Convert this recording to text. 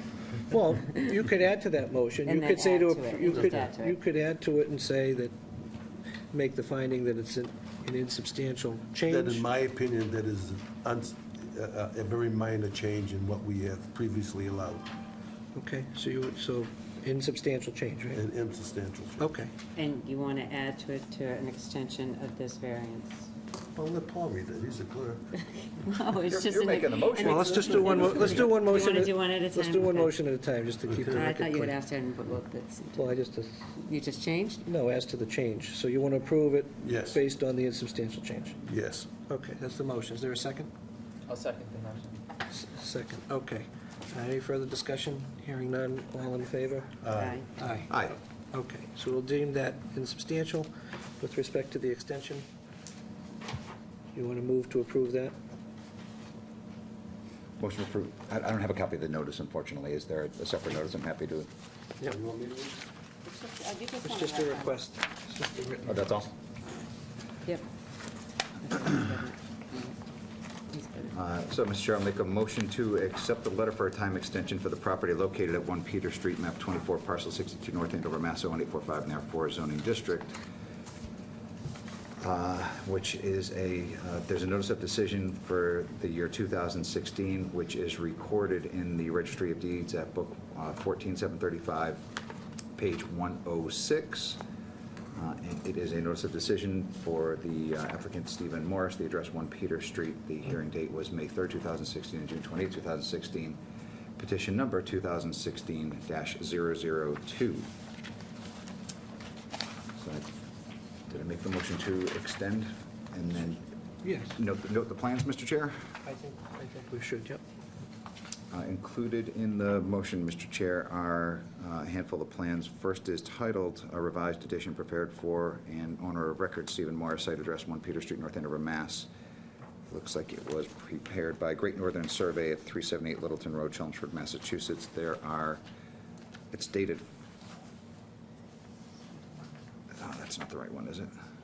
well, you could add to that motion. And You then could say add to, to it. you Just could, add to it. you could add to it and say that, make the finding that it's an an insubstantial change. That, in my opinion, that is uns- a a- a very minor change in what we have previously allowed, Okay, so you, so insubstantial change, right? and insubstantial. change. Okay. And you want to add to it to an extension of this variance? Well, let Paul read it, he's a clerk. No, it's You're- just you're an- making the an motion. Well, let's just do one, mo- let's do one You wanna motion. do one at a Let's time? do one Okay. motion at a time, just to keep the I record thought you would clear. ask him, but look, that's, Well, I just, uh, you just changed? no, as to the change. So you want to approve it? Yes. Based on the insubstantial change? Yes. Okay, that's the motion. Is there a second? I'll second the motion. S- Second, okay. Uh, Any further discussion? Hearing none, all in favor? Aye. Aye. Aye. Okay, so we'll deem that insubstantial with respect to the extension. You want to move to approve that? Motion approved. I I don't have a copy of the notice, unfortunately. Is there a separate notice? I'm happy to, Yeah. You want me to read? It's just a request. It's just a written oh, that's all? Yep. Uh, So, Mr. Chair, I'll make a motion to accept the letter for a time extension for the property located at 1 Peter Street, map 24, parcel 62, North Andover, Mass. 01845, now 4 zoning district, uh, which is a, uh, there's a notice of decision for the year 2016, which is recorded in the Registry of Deeds at book uh, 14735, page 106. Uh, and It is a notice of decision for the uh, applicant Stephen Morris, the address 1 Peter Street. The hearing date was May 3rd, 2016, and June 28th, 2016. Petition number 2016-002. So I- Did I make the motion to extend and then Yes, note the- note the plans, Mr. Chair? I think, I think we should, yep. Uh, Included in the motion, Mr. Chair, are uh, a handful of plans. First is titled "A Revised Edition Prepared for and Owner of Record Stephen Morris, Site Address 1 Peter Street, North Andover, Mass." Looks like it was prepared by Great Northern Survey at 378 Littleton Road, Chelmsford, Massachusetts. There are, it's dated, oh, that's not the right one, is it?